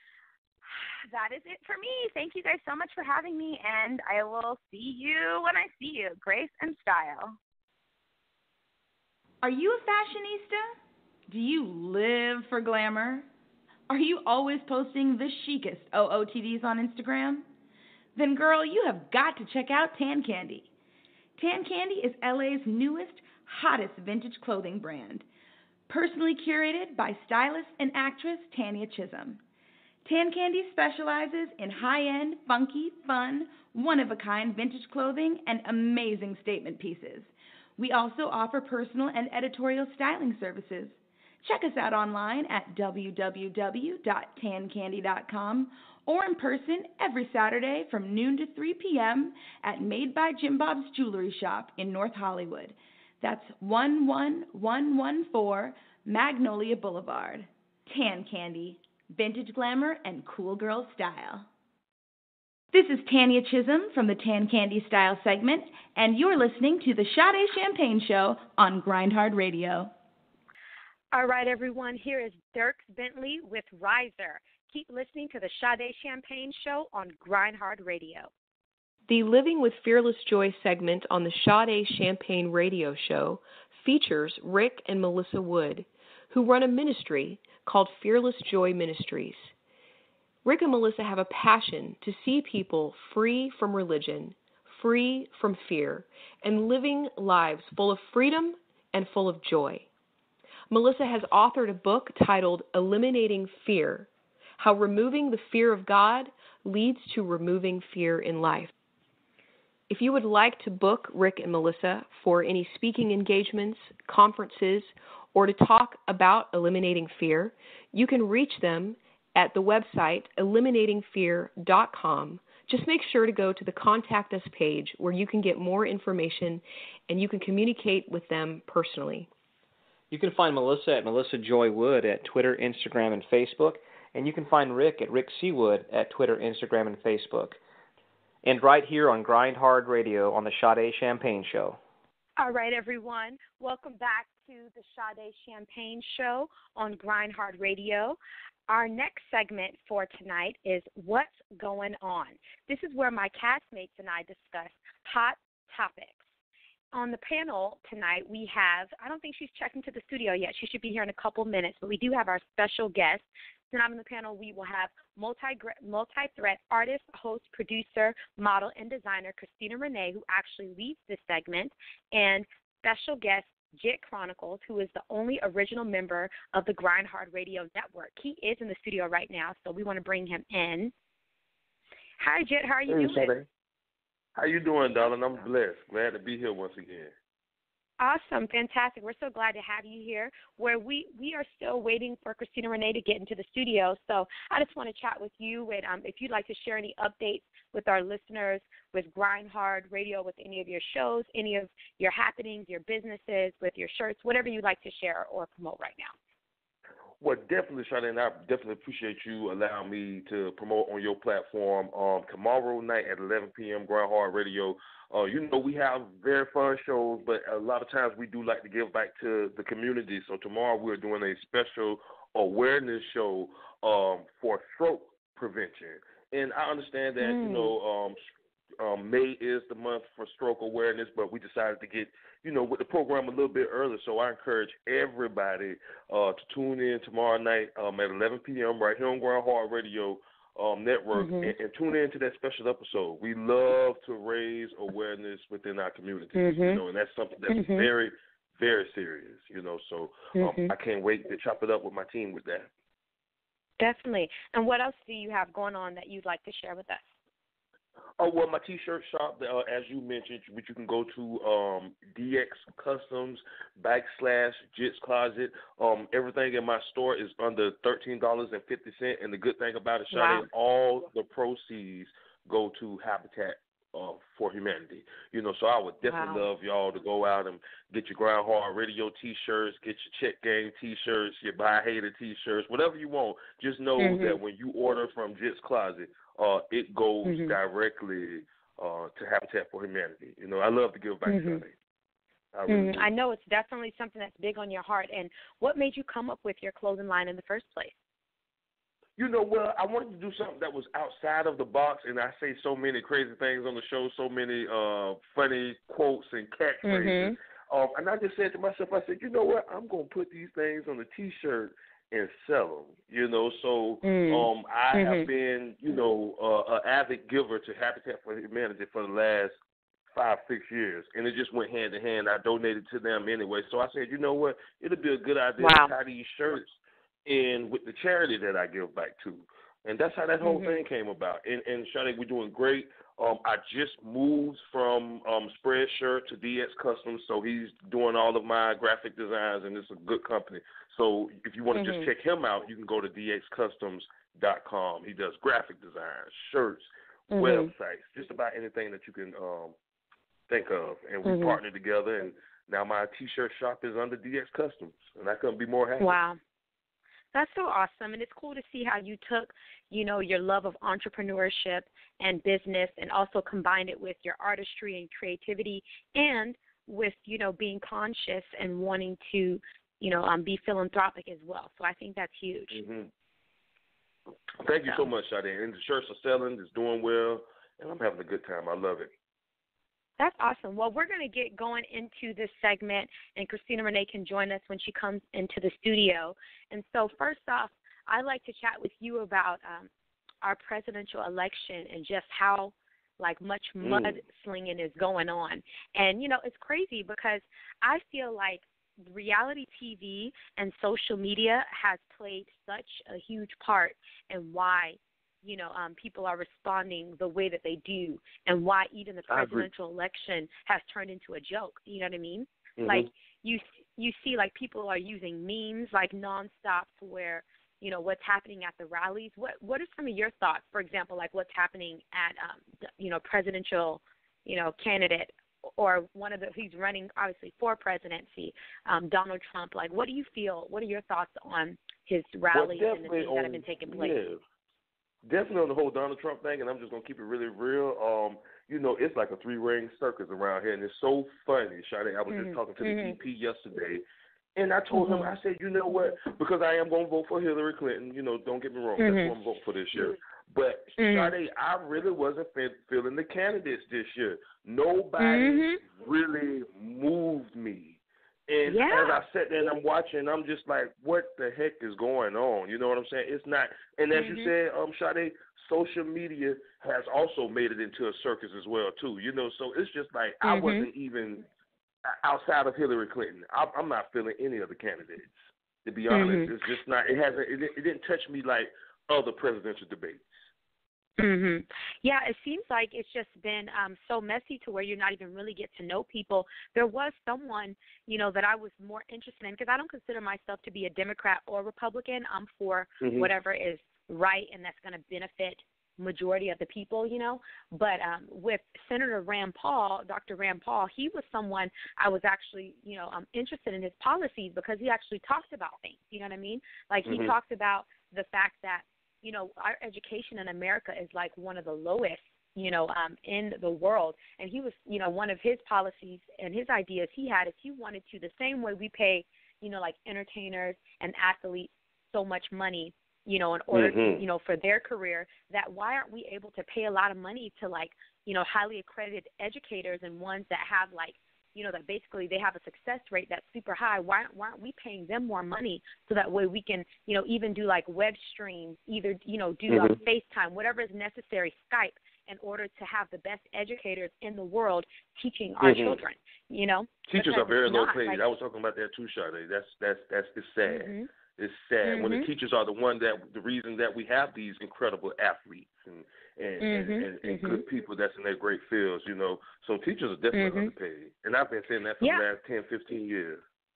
that is it for me. Thank you guys so much for having me, and I will see you when I see you. Grace and style. Are you a fashionista? Do you live for glamour? Are you always posting the chicest OOTDs on Instagram? Then, girl, you have got to check out Tan Candy. Tan Candy is LA's newest, hottest vintage clothing brand, personally curated by stylist and actress Tanya Chisholm. Tan Candy specializes in high end, funky, fun, one of a kind vintage clothing and amazing statement pieces. We also offer personal and editorial styling services. Check us out online at www.tancandy.com or in person every Saturday from noon to 3 p.m. at Made by Jim Bob's Jewelry Shop in North Hollywood. That's 11114 Magnolia Boulevard. Tan Candy, vintage glamour and cool girl style. This is Tanya Chisholm from the Tan Candy Style segment, and you're listening to the Sade Champagne Show on Grindhard Radio. All right, everyone, here is Dierks Bentley with Riser. Keep listening to the Sade Champagne Show on Grindhard Radio. The Living with Fearless Joy segment on the Sade Champagne Radio Show features Rick and Melissa Wood, who run a ministry called Fearless Joy Ministries. Rick and Melissa have a passion to see people free from religion, free from fear, and living lives full of freedom and full of joy. Melissa has authored a book titled Eliminating Fear How Removing the Fear of God Leads to Removing Fear in Life. If you would like to book Rick and Melissa for any speaking engagements, conferences, or to talk about eliminating fear, you can reach them at the website eliminatingfear.com. Just make sure to go to the Contact Us page where you can get more information and you can communicate with them personally. You can find Melissa at Melissa Joy Wood at Twitter, Instagram, and Facebook. And you can find Rick at Rick Seawood at Twitter, Instagram, and Facebook. And right here on Grindhard Radio on the Sade Champagne Show. All right, everyone. Welcome back to the Sade Champagne Show on Grindhard Radio. Our next segment for tonight is What's Going On. This is where my castmates and I discuss hot topics on the panel tonight, we have, I don't think she's checked into the studio yet. She should be here in a couple minutes, but we do have our special guest. Tonight on the panel, we will have multi multi threat artist, host, producer, model, and designer Christina Renee, who actually leads this segment, and special guest Jit Chronicles, who is the only original member of the Grindhard Radio Network. He is in the studio right now, so we want to bring him in. Hi, Jit. How are you hey, doing? How you doing, darling? I'm blessed. Glad to be here once again. Awesome, fantastic. We're so glad to have you here. Where we we are still waiting for Christina Renee to get into the studio, so I just want to chat with you. And um, if you'd like to share any updates with our listeners, with Grindhard Radio, with any of your shows, any of your happenings, your businesses, with your shirts, whatever you'd like to share or promote right now. Well, definitely, Shannon. I definitely appreciate you allowing me to promote on your platform. Um, tomorrow night at 11 p.m. Grindhard Radio. Uh, you know, we have very fun shows, but a lot of times we do like to give back to the community. So tomorrow we're doing a special awareness show um, for stroke prevention. and I understand that Mm. you know um, um, May is the month for stroke awareness, but we decided to get you know with the program a little bit earlier. So I encourage everybody uh, to tune in tomorrow night um, at 11 p.m. right here on Grindhard Radio um, Network Mhm. and, and tune in to that special episode. We love to raise awareness within our community, you Mhm. know, and that's something that's Mhm. very very serious, you know. So um, Mhm. I can't wait to chop it up with my team with that. Definitely. And what else do you have going on that you'd like to share with us? Oh well, my T-shirt shop, uh, as you mentioned, which you can go to um, DX Customs backslash Jits Closet. Um, everything in my store is under thirteen dollars and fifty cent. And the good thing about it, Sade, Wow. all the proceeds go to Habitat uh, for Humanity. You know, so I would definitely Wow. love y'all to go out and get your Grindhard Radio T-shirts, get your Check Game T-shirts, your Bye Hater T-shirts, whatever you want. Just know Mhm. that when you order from Jits Closet, uh, it goes Mhm. directly uh, to Habitat for Humanity. You know, I love to give back Mhm. to I really Mhm. I know it's definitely something that's big on your heart. And what made you come up with your clothing line in the first place? You know, well, I wanted to do something that was outside of the box, and I say so many crazy things on the show, so many uh, funny quotes and catchphrases. Mhm. Um, and I just said to myself, I said, you know what? I'm gonna put these things on a T-shirt and sell them. You know, so Mm. um, I Mhm. have been, you know, uh, an avid giver to Habitat for Humanity for the last five, six years, and it just went hand in hand. I donated to them anyway, so I said, you know what? It'll be a good idea Wow. to tie these shirts in with the charity that I give back to. And that's how that whole Mhm. thing came about. And and Sade, we're doing great. Um, I just moved from um, Spreadshirt to DX Customs, so he's doing all of my graphic designs, and it's a good company. So if you want to Mhm. just check him out, you can go to dxcustoms.com. He does graphic designs, shirts, Mhm. websites, just about anything that you can um, think of. And we Mhm. partnered together, and now my T-shirt shop is under DX Customs, and I couldn't be more happy. Wow. That's so awesome. And it's cool to see how you took, you know, your love of entrepreneurship and business and also combined it with your artistry and creativity and with, you know, being conscious and wanting to, you know, um, be philanthropic as well. So I think that's huge. hmm Thank you so much, Sade. And the shirts are selling, it's doing well, and I'm having a good time. I love it. That's awesome. Well, we're going to get going into this segment, and Christina Renee can join us when she comes into the studio. And so, first off, I'd like to chat with you about um, our presidential election and just how like much Mm. mudslinging is going on. And you know, it's crazy because I feel like reality TV and social media has played such a huge part in why you know um, people are responding the way that they do, and why even the presidential election has turned into a joke. You know what I mean? Mhm. Like you you see like people are using memes like nonstop to where you know what's happening at the rallies. What what are some of your thoughts? For example, like what's happening at um, you know presidential you know candidate or one of the he's running obviously for presidency, um, Donald Trump. Like, what do you feel? What are your thoughts on his rallies Well, and the things that have been taking place? Yeah. Definitely on the whole Donald Trump thing, and I'm just gonna keep it really real. Um, you know, it's like a three ring circus around here, and it's so funny, Sade. I was Mhm, just talking to the EP yesterday, and I told him, Mhm. I said, you know what? Because I am gonna vote for Hillary Clinton. You know, don't get me wrong, that's who I'm voting for this year. But Mhm. Sade, I really wasn't fe- feeling the candidates this year. Nobody Mhm. really moved me. And Yeah. as I sat there and I'm watching, I'm just like, what the heck is going on? You know what I'm saying? It's not. And as Mhm. you said, um, Sade, social media has also made it into a circus as well too. You know, so it's just like I Mhm. wasn't even outside of Hillary Clinton. I, I'm not feeling any of the candidates. To be honest, Mhm. it's just not. It hasn't. It, didn't- it didn't touch me like other presidential debates. Mhm. Yeah, it seems like it's just been um so messy to where you're not even really get to know people. There was someone, you know, that I was more interested in because I don't consider myself to be a Democrat or Republican. I'm for Mhm. whatever is right and that's going to benefit majority of the people, you know. But um with Senator Rand Paul, Dr. Rand Paul, he was someone I was actually, you know, um interested in his policies because he actually talked about things, you know what I mean? Like he Mhm. talked about the fact that you know, our education in America is like one of the lowest, you know, um, in the world. And he was, you know, one of his policies and his ideas he had is he wanted to the same way we pay, you know, like entertainers and athletes so much money you know, in order Mhm. to, you know, for their career, that why aren't we able to pay a lot of money to like, you know, highly accredited educators and ones that have like, you know, that basically they have a success rate that's super high. Why aren't, why aren't we paying them more money so that way we can, you know, even do like web streams, either, you know, do uh, Mhm. FaceTime, whatever is necessary, Skype, in order to have the best educators in the world teaching our Mhm. children, you know? Teachers Because are very low paid. like- I was talking about that too, Sade. That's that's that's it's sad. Mhm. It's sad when the Mhm. teachers are the one that the reason that we have these incredible athletes and and and, Mhm. and, and Mhm. good people that's in their great fields, you know. So teachers are definitely Mhm. underpaid, and I've been saying that for Yeah. the last ten, fifteen years.